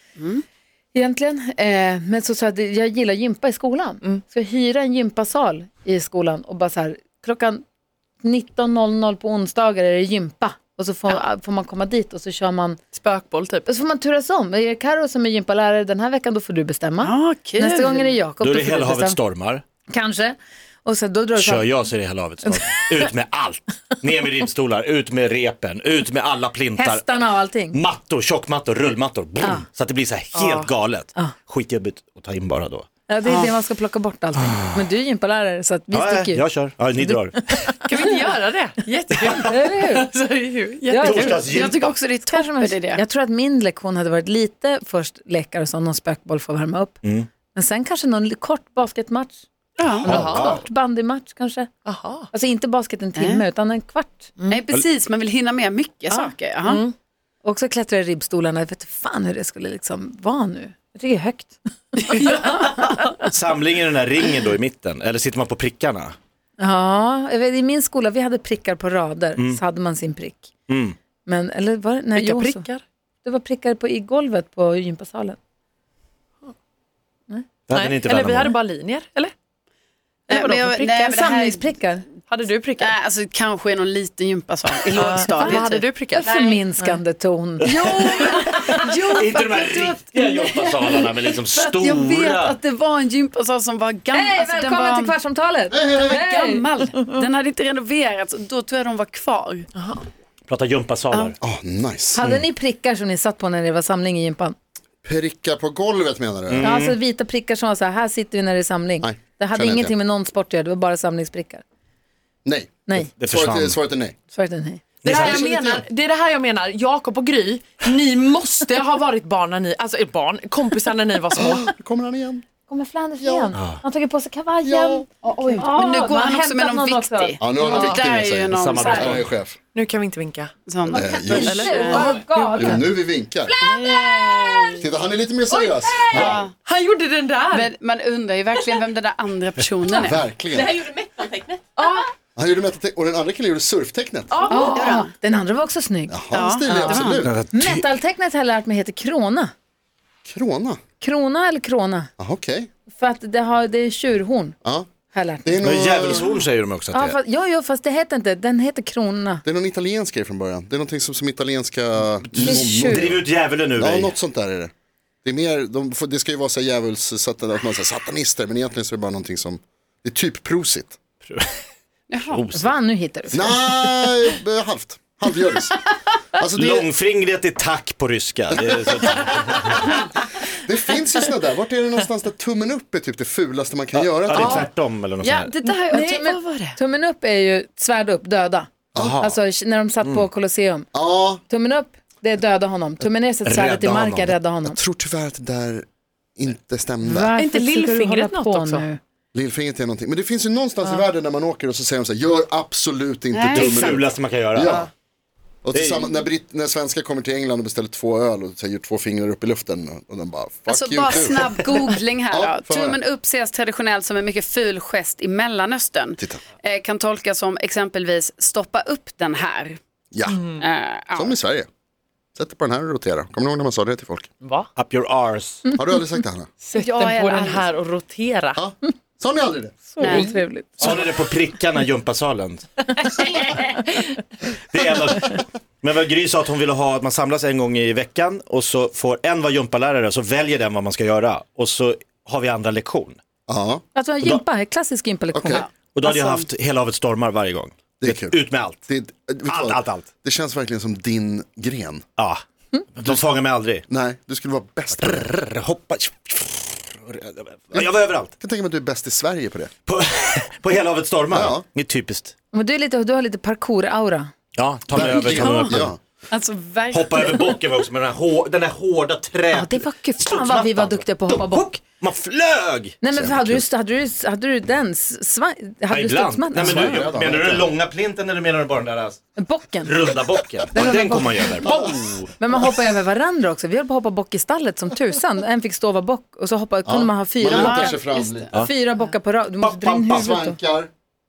Mm. Egentligen. Eh, men så sa jag att jag gillar gympa i skolan. Mm. Så jag hyra en gympasal i skolan och bara så här, klockan 19.00 på onsdagar är det gympa. Och så får, eh, får man komma dit och så kör man, Spökboll typ. och så får man turas om. Är det Karo som är gympalärare den här veckan, då får du bestämma. Ja, kul. Nästa gång är det Jakob, Då är det får du hela havet bestämma. stormar. Kanske. Och så då drar du Kör fram. jag så är det hela havet stormar. Ut med allt. Ner med rimstolar, ut med repen, ut med alla plintar. hästarna och allting. mattor, tjockmattor, rullmattor. Boom, Så att det blir så här helt galet. Skitjobbigt att ta in bara då. Ja, det är det man ska plocka bort allting. Men du är gympalärare så att vi Ah. Ja, sticker ju. jag kör. Ja, ni drar. Kan vi inte göra det? Jättekul. Eller hur? Alltså, det är ju Ja, jättekul. Torsdagsgympa. Jag tycker också det är toppen Kanske man- idé. Jag tror att min lektion hade varit lite först lekar och så någon spökboll får värma upp. Men sen kanske någon li- kort basketmatch, Ja. Ja. kort bandymatch kanske. Aha. Alltså inte basket en timme utan en kvart. Nej, precis, man vill hinna med mycket saker. Eh, Jaha. Och så klättra i ribbstolarna, jag vet inte fan hur det skulle liksom vara nu. Jag tycker det är högt. Samling i den här ringen då i mitten, eller sitter man på prickarna? Ja, jag vet, i min skola, vi hade prickar på rader, så hade man sin prick. Mm. Men, eller var det? Nej, Vilka jo, så- prickar? Det var prickar på, i golvet på gympasalen. Det hade ni inte eller vi Värnamo. hade bara linjer, eller? Nej, Eller men vadå, jag- för nej, prickar? men det här är- Samlingsprickar. Hade du prickar? Nej, alltså kanske i någon liten gympasal i Vad lågstadiet. typ. hade du prickar? Förminskande ton. Inte de här riktiga gympasalarna med liksom Att jag vet stora. att det var en gympasal som var gammal. Hej, alltså, välkommen den var till Kvartsamtalet! gammal. Den hade inte renoverats och då tror jag de var kvar. Prata gympasalar. Ah, nice. Hade ni prickar som ni satt på när det var samling i gympan? Prickar på golvet menar du? Ja, alltså vita prickar som var så här, här sitter vi när det är samling. Mm. Nej, det hade känner jag ingenting inte. med någon sport att göra, det var bara samlingsprickar. Nej. Nej, Det försvann. Svaret, är- svaret är nej. svaret är nej. Det, här jag sant. menar, det är det här jag menar, Jakob och Gry, Ah. ni måste ha varit barn när ni, alltså eh, barn, kompisar när ni var små. Nu kommer han igen. kommer Flanders igen. Han har tagit på sig kavajen. Ja. Ja, Men nu går man han också med hämtar någon också. viktig. Ja, nu har han Det en viktig där med är ju sig. någon så Han här, är chef. Nu kan vi inte vinka. sån. Eh, just. Oh, God. Jo, nu vi vinkar. Eh, Titta, han är lite mer seriös. Ja, Han gjorde den där! Men man undrar ju verkligen vem den där andra personen är. verkligen. gjorde Mettan-tecknet. Han gjorde metatecknet och den andra killen gjorde surftecknet. Ja, den andra var också snygg. Han är stilig, absolut. Metaltecknet har jag lärt mig heter krona. Krona. Krona eller krona? Ja, Okej. För att det, har, det är tjurhorn. Ja. Har jag lärt mig. Det är Men någon, djävulshorn säger de också Ja, att det är. fast, ja, ja, fast det heter inte. Den heter krona. det är någon italiensk grej från början. Det är någonting som, som italienska... Driv Tjur. ut djävulen ur Ja, dig. något sånt där är det. Det, är mer, de får, det ska ju vara så här djävuls, att man säger satanister, men egentligen så är det bara någonting som, det är typ prosit. Vad nu hittar du? Nej, eh, halvt. Halvgöris. Alltså det, Långfingret är tack på ryska. Det är så... det finns ju sådana där, vart är det någonstans där tummen upp är typ det fulaste man kan göra? Ja, det typ? är tvärtom eller något Ja, sånt det där jag Nej, tyckte, men- vad var det? Tummen upp är ju svärd upp, döda. Aha. Alltså när de satt på Colosseum. ja, Tummen upp, det är döda honom. Tummen ner, sätt svärdet i Rädda marken, honom. rädda honom. jag tror tyvärr att det där inte stämde. Varför inte ska du lillfingret hålla något på också? Nu? Lillfingret är någonting, men det finns ju någonstans i världen där man åker och så säger de så här, gör absolut inte Nej, där. Det tummen upp. fulaste man kan göra. Ja. Och Det är- tillsammans, när, britt, när svenskar kommer till England och beställer två öl och så här, gör två fingrar upp i luften och- och de bara, fuck Alltså you bara too. snabb googling här Ja, då. får höra. Tummen upp ses traditionellt som en mycket ful gest i Mellanöstern. Titta. Eh, kan tolkas som exempelvis stoppa upp den här. Ja, Eh, ja. som i Sverige. Sätt dig på den här och rotera. Kommer ni ihåg när man sa det till folk? Va? Up your arse. Mm. Har du aldrig sagt det Hanna? Sätt Ja, den på eller den aldrig. här och rotera. Ja. Sa ni aldrig det? Så otrevligt. Sa ni det på prickarna i gympasalen? Det är en av- Men vad Gry sa att hon ville ha att man samlas en gång i veckan och så får en vara gympalärare och så väljer den vad man ska göra och så har vi andra lektion. Ja, Att vara gympa, klassisk gympalektion. okej. Och då hade jag haft hela havet stormar varje gång. Alltså- Det är kul. Ut med allt. Det, vet du Allt, vad? allt, allt. det känns verkligen som din gren. Ja. De fångar mig aldrig. Nej, du skulle vara bäst på det. Jag Brr, Hoppa. Ja, Jag var överallt. kan tänka mig att du är bäst i Sverige på det. På, på hela havet stormar. Ja. Det är typiskt. Men du, är lite, du har lite parkour-aura. Ja, ta mig över kanonerna. ja. Alltså verkligen. Hoppa över bocken var också med den här, hår, den här hårda trä... Ja, det var kul. Fan vad vi var duktiga på att hoppa bock. Man flög! Nej men hade du, hade, du, hade du den svan, Ja, hade du ibland. Nej, studsmattan? men du, jag, Svanredan, menar du vet den långa plinten eller menar du bara den där alltså, Bocken. runda bocken? Den Den, runda kommer man ju över. Boom! Men man hoppar över varandra också. Vi höll på att hoppa bock i stallet som tusan. En fick stå och vara bock och så hoppade, kunde man ha fyra Man lutar bockar. sig fram lite. Fyra bockar på rad. Du måste dra in Bam, bam, huvudet. bam. då. Svankar,